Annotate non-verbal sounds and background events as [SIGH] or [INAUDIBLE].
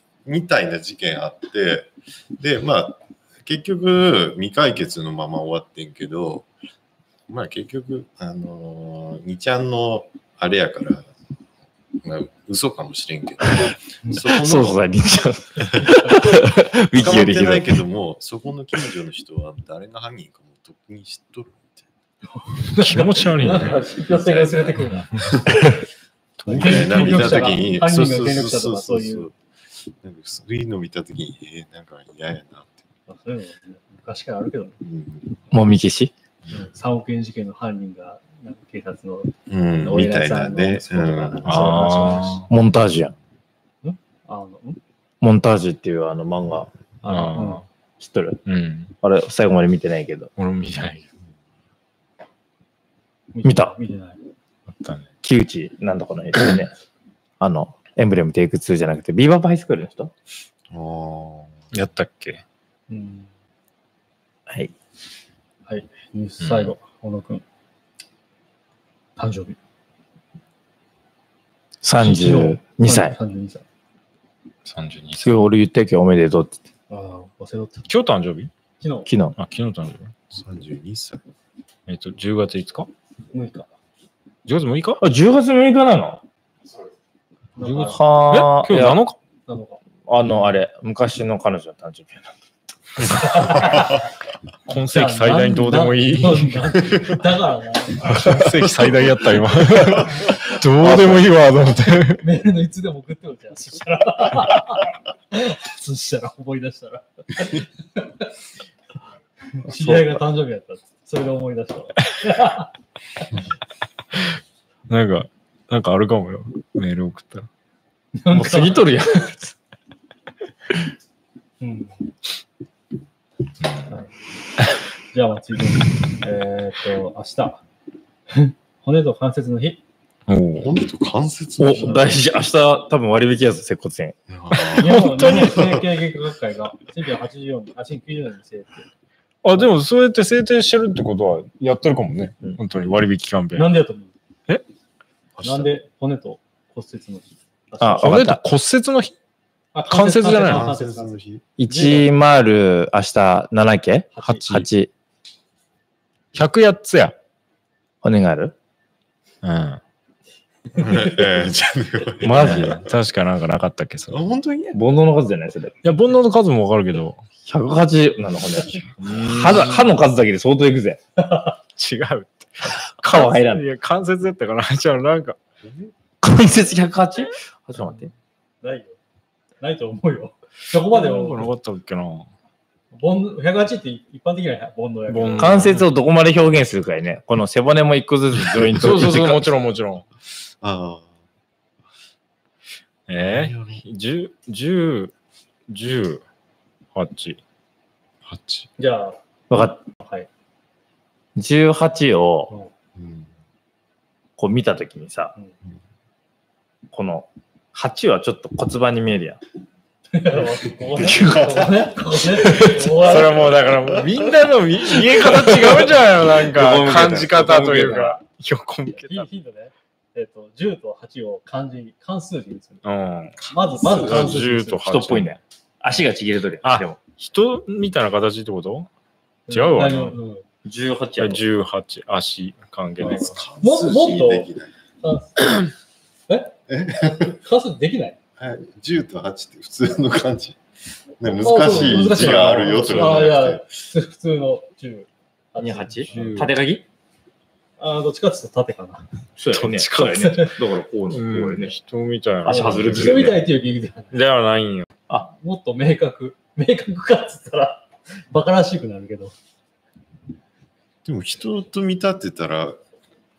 みたいな事件あってでまあ結局、未解決のまま終わってんけど、まあ結局、あのー、2ちゃんのあれやから、まあ、嘘かもしれ [LAUGHS] んけど、そこのそうそう、リ [LAUGHS] チャード。ウィキ捕まよっりてひどないい。けども、そこの近所の人は誰が犯人かもとっくに知っとる気持ち悪いなんね。か、信憑性が薄れてくるな。みたいな。権見力者たとがきに、犯そう人そがう権そ力う者そとうかそそうういう。なんかそういうの見たときに、えー、なんか嫌やなって。まあそういうの昔からあるけどね、うんもみ消し3億円事件の犯人が、なんか警察のうん、みたいなね。う、そうだなんああモンタージュやん。あの、んモンタージュっていうあの漫画、あの、知っとるうん。あれ、最後まで見てないけど。俺も見てない。うん見た見てない。あったね。木内なんとかのやつだよね。あの、エンブレムテイク2じゃなくて、ビーバーバイスクールの人あーやったっけうん。はい。ニュース最後、小野くん。誕生日。 32歳。 32歳。 ?32 す歳。ごい俺言ったっけおめでとうってああ、忘れとった。今日誕生日昨日、言って。あ、昨日誕生日32歳。えっと、10月5日6日。 ?10 月6日昨日。あ、10月6日なの10月えは今あ、日いや7日なのか。あの、あれ、昔の彼女の誕生日やな今世紀最大にどうでもいい。な今んだなんだだからな、世紀最大やった今。どうでもいいわ、と思って。メールのいつでも送っておいて、そしたら。 [LAUGHS] そしたら、思い出したら。 [LAUGHS] 知り合いが誕生日やったっつって。それで思い出したわ。なんか、なんかあるかもよ。メール送ったら。 [LAUGHS] もう過ぎとるやん。うんはいじゃあ、次に。えーっと、明日。骨と関節の日。お本当関節お、大事。明日、多分割引やぞ、接骨院。あ日ー本日本整形外科学会が1984年、あ1990年に制あ、でもそうやって制定してるってことはやってるかもね。うん本当に割引キャンペ定。ーなン。んでやと思う明日なんで骨と骨折の日ああれわか骨折の日あ関節じゃないの関関節節関節の日。 101、明日、7系八 ?8。 ?100 やつや。お願いあるうん。えーじゃあねマジで確かなんかなかったっけ、そあれ。い本当に煩悩の数じゃないそれ。や、煩悩の数もわかるけど。 180なの、骨。歯だ歯の数だけで相当いくぜ。違う。歯は入らん。いや、関節だったから、 [LAUGHS] じゃあなんか、関節 108? あちょっと待って。ないよ。ないと思うよ。そこまでなんかなかは。ったっけな。煩悩108って一般的な煩悩やけど煩悩関節をどこまで表現するかいね。この背骨も一個ずつジョインそトうそうそう、 [LAUGHS] も一ちろんもちろん。あえー、10、10、10、8。あ、8。じゃあ、か [LAUGHS] わかっはい。 18をうん。こう見たときにさ、うんこの8はちょっと骨盤に見えるやん。ここねここねここねここそれははもうだから、みんなの見見え方違うじゃないの、横な向んか、けた感じ方というか。横向けヒた。ヒントね。えっ、と、10と8を漢字に、漢数字にする。うん。まず、まず漢数字に10すとる。人8。っぽいね。足がちぎれとるやあん。でも人みたいな形ってこと違うわ大丈夫うん18やろ ?18、足、関係ないか。ももっとできない漢数え漢数字できないはい、10と8って普通の漢字。ね、難しい難し字いがあるよとかじゃあいなやくて。普通普通の10。に10 8? 縦書きあーどっちかっていうと縦かな。そうやねそうやね。だからこうの、こううやん、ね。人みたいな。足外れてる人みたいっていう理由ではない。ではないんよ。もっと明確。明確かっつったら、バカらしくなるけど。でも人と見立てたら、